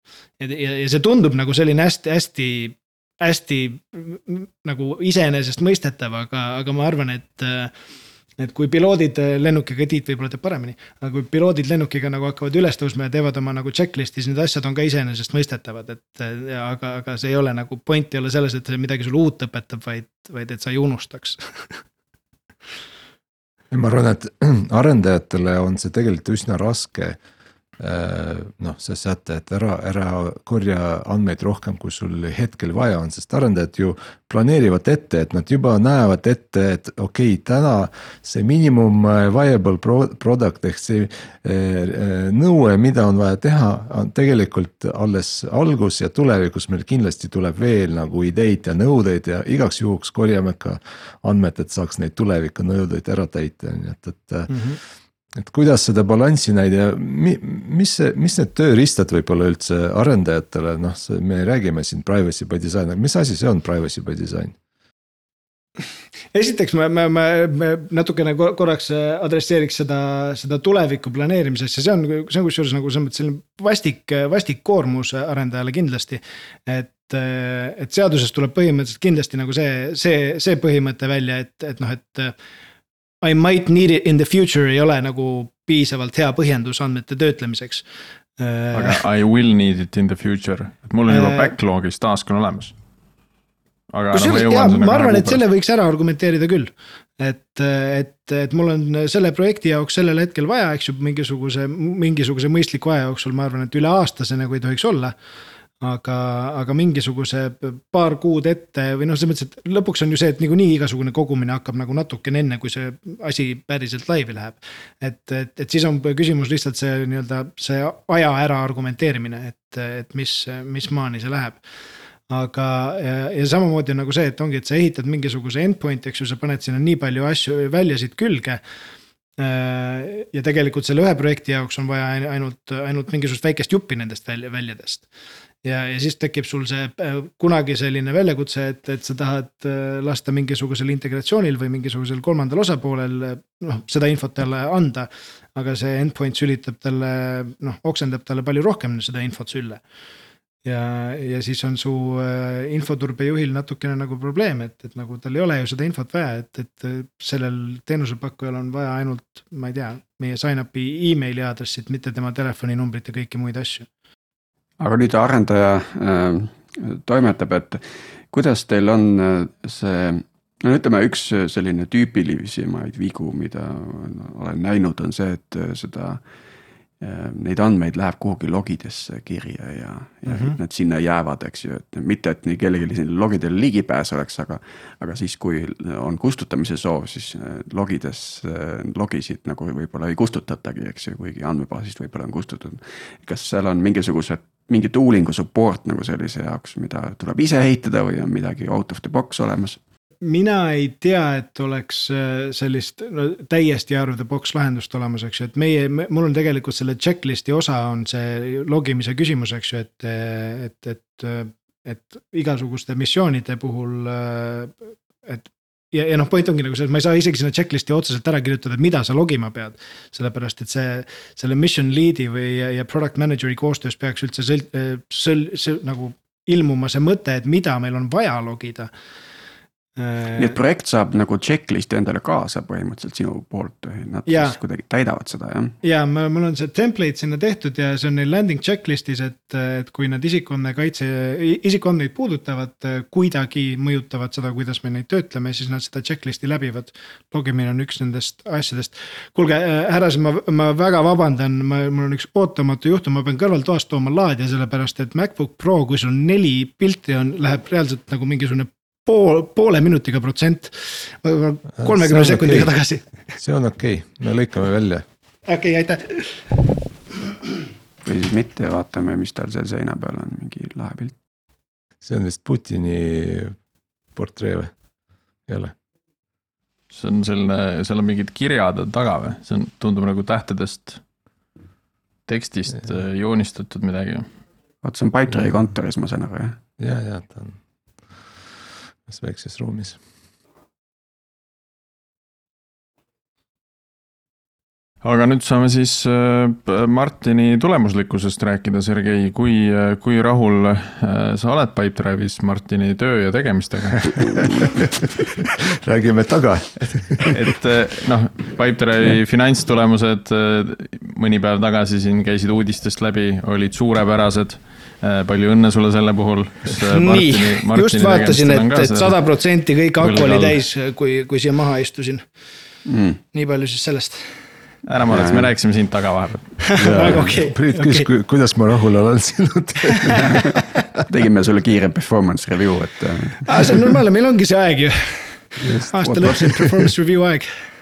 ja, ja, ja see tundub nagu selline hästi, hästi, hästi nagu iseenesestmõistetav, aga, aga ma arvan, et et kui piloodid lennukiga, Tiit võib-olla teab paremini, aga kui piloodid lennukiga nagu hakkavad üles tõusma ja teevad oma nagu checklist'i, siis need asjad on ka iseenesestmõistetavad, et aga, aga see ei ole nagu point ei ole selles, et see midagi sulle uut õpetab, vaid, vaid et sa ei unustaks ma arvan, et arendajatele on see tegelikult üsna raske noh, see säte, et ära, ära korja andmeid rohkem, kui sul hetkel vaja on, sest arendajad ju planeerivad ette, et nad juba näevad ette, et okei okay,, täna see minimum äh, viable product ehk see äh, nõue, mida on vaja teha, on tegelikult alles algus ja tulevikus meil kindlasti tuleb veel nagu ideid ja nõudeid ja igaks juhuks korjame ka andmed, et saaks neid tuleviku nõudeid ära täita, nii et, et mm. -hmm et kuidas seda balanssi näida ja mi, mis see, mis need tööriistad võib-olla üldse arendajatele, noh, me räägime siin privacy by design, aga mis asi see on privacy by design? esiteks ma, ma, ma, ma natukene korraks adresseeriks seda, seda tuleviku planeerimise asja, see on, see on kusjuures nagu selles mõttes selline vastik, vastik koormus arendajale kindlasti. et, et seadusest tuleb põhimõtteliselt kindlasti nagu see, see, see põhimõte välja, et, et noh, et I might need it in the future ei ole nagu piisavalt hea põhjendus andmete töötlemiseks. aga I will need it in the future, et mul on juba äh, backlog'is task on olemas. kusjuures no, jaa, ma arvan, et selle võiks ära argumenteerida küll. et, et, et mul on selle projekti jaoks sellel hetkel vaja, eks ju, mingisuguse, mingisuguse mõistliku aja jooksul, ma arvan, et üle aasta see nagu ei tohiks olla aga, aga mingisuguse paar kuud ette või noh, selles mõttes, et lõpuks on ju see, et niikuinii igasugune kogumine hakkab nagu natukene enne, kui see asi päriselt laivi läheb. et, et, et siis on küsimus lihtsalt see nii-öelda see aja ära argumenteerimine, et, et mis, mis maani see läheb. Aga, ja, samamoodi nagu see, et ongi, et sa ehitad mingisuguse endpoint'i, eks ju, sa paned sinna nii palju asju, väljasid külge. Ja tegelikult selle ühe projekti jaoks on vaja ainult, ainult mingisugust väikest juppi nendest välja, väljadest ja, ja siis tekib sul see äh, kunagi selline väljakutse, et, et sa tahad äh, lasta mingisugusel integratsioonil või mingisugusel kolmandal osapoolel noh, seda infot talle anda. aga see endpoint sülitab talle noh, oksendab talle palju rohkem seda infot sülle. ja, ja siis on su äh, infoturbejuhil natukene nagu probleem, et, et nagu tal ei ole ju seda infot vaja, et, et sellel teenusepakkujal on vaja ainult, ma ei tea, meie sign-up'i emaili aadressit, mitte tema telefoninumbrit ja kõiki muid asju aga nüüd arendaja äh, toimetab, et kuidas teil on äh, see, no ütleme, üks selline tüüpilisemaid vigu, mida olen näinud, on see, et äh, seda äh,. Neid andmeid läheb kuhugi logidesse kirja ja, ja mm -hmm. need sinna jäävad, eks ju, et mitte, et nii kellelgi sinna logidele ligipääs oleks, aga. aga siis, kui on kustutamise soov, siis äh, logides äh, logisid nagu võib-olla ei kustutatagi, eks ju, kuigi andmebaasist võib-olla on kustutatud. kas seal on mingisugused mingi tooling'u support nagu sellise jaoks, mida tuleb ise ehitada või on midagi out of the box olemas? mina ei tea, et oleks äh, sellist no, täiesti out of the box lahendust olemas, eks ju, et meie, mul on tegelikult selle checklist'i osa on see logimise küsimus, eks ju, et, et, et. et igasuguste missioonide puhul, äh, et ja, ja noh, point ongi nagu see, et ma ei saa isegi sinna checklist'i otseselt ära kirjutada, mida sa logima pead. sellepärast, et see, selle mission lead'i või, ja, ja product manager'i koostöös peaks üldse sõl-, sõl-, sõl, nagu ilmuma see mõte, et mida meil on vaja logida nii et projekt saab nagu checklist'i endale kaasa põhimõtteliselt sinu poolt nad Jaa. siis kuidagi täidavad seda jah? ja mul on see template sinna tehtud ja see on neil landing checklist'is, et, et kui nad isikuandmekaitse, isikuandmeid puudutavad, kuidagi mõjutavad seda, kuidas me neid töötleme, siis nad seda checklist'i läbivad. logimine on üks nendest asjadest. kuulge, härrased, ma, ma väga vabandan, ma, mul on üks ootamatu juhtum, ma pean kõrvaltoast tooma laadija, sellepärast et MacBook Pro, kui sul neli pilti on, läheb reaalselt nagu mingisugune pool, poole minutiga protsent. kolmekümne sekundiga okei. tagasi. see on okei okay., me lõikame välja. okei okay,, aitäh. või siis mitte ja vaatame, mis tal seal seina peal on, mingi lahe pilt. see on vist Putini portree või? ei ole? see on selline, seal on mingid kirjad on taga või, see on, tundub nagu tähtedest, tekstist äh, joonistatud midagi. vot see on Pipedrive'i kontoris, ma saan aru jah. ja, ja ta on ühes väikses ruumis. aga nüüd saame siis äh, Martini tulemuslikkusest rääkida, Sergei, kui, kui rahul äh, sa oled Pipedrive'is Martini töö ja tegemistega? räägime taga. et äh, noh, Pipedrive'i finantstulemused äh, mõni päev tagasi siin käisid uudistest läbi, olid suurepärased. Palju õnne sulle selle puhul. nii, just vaatasin, et, et sada protsenti kõik aku oli täis, kui, kui siia maha istusin. Mm. nii palju siis sellest. ära muretse, me rääkisime sind taga vahepeal. okei, Priit küsis okei, kuidas ma rahul olen sinu tööga. tegime sulle kiire performance review, et äh, Ah, see on normaalne, meil ongi see aeg ju. aasta lõpp, see on performance review aeg.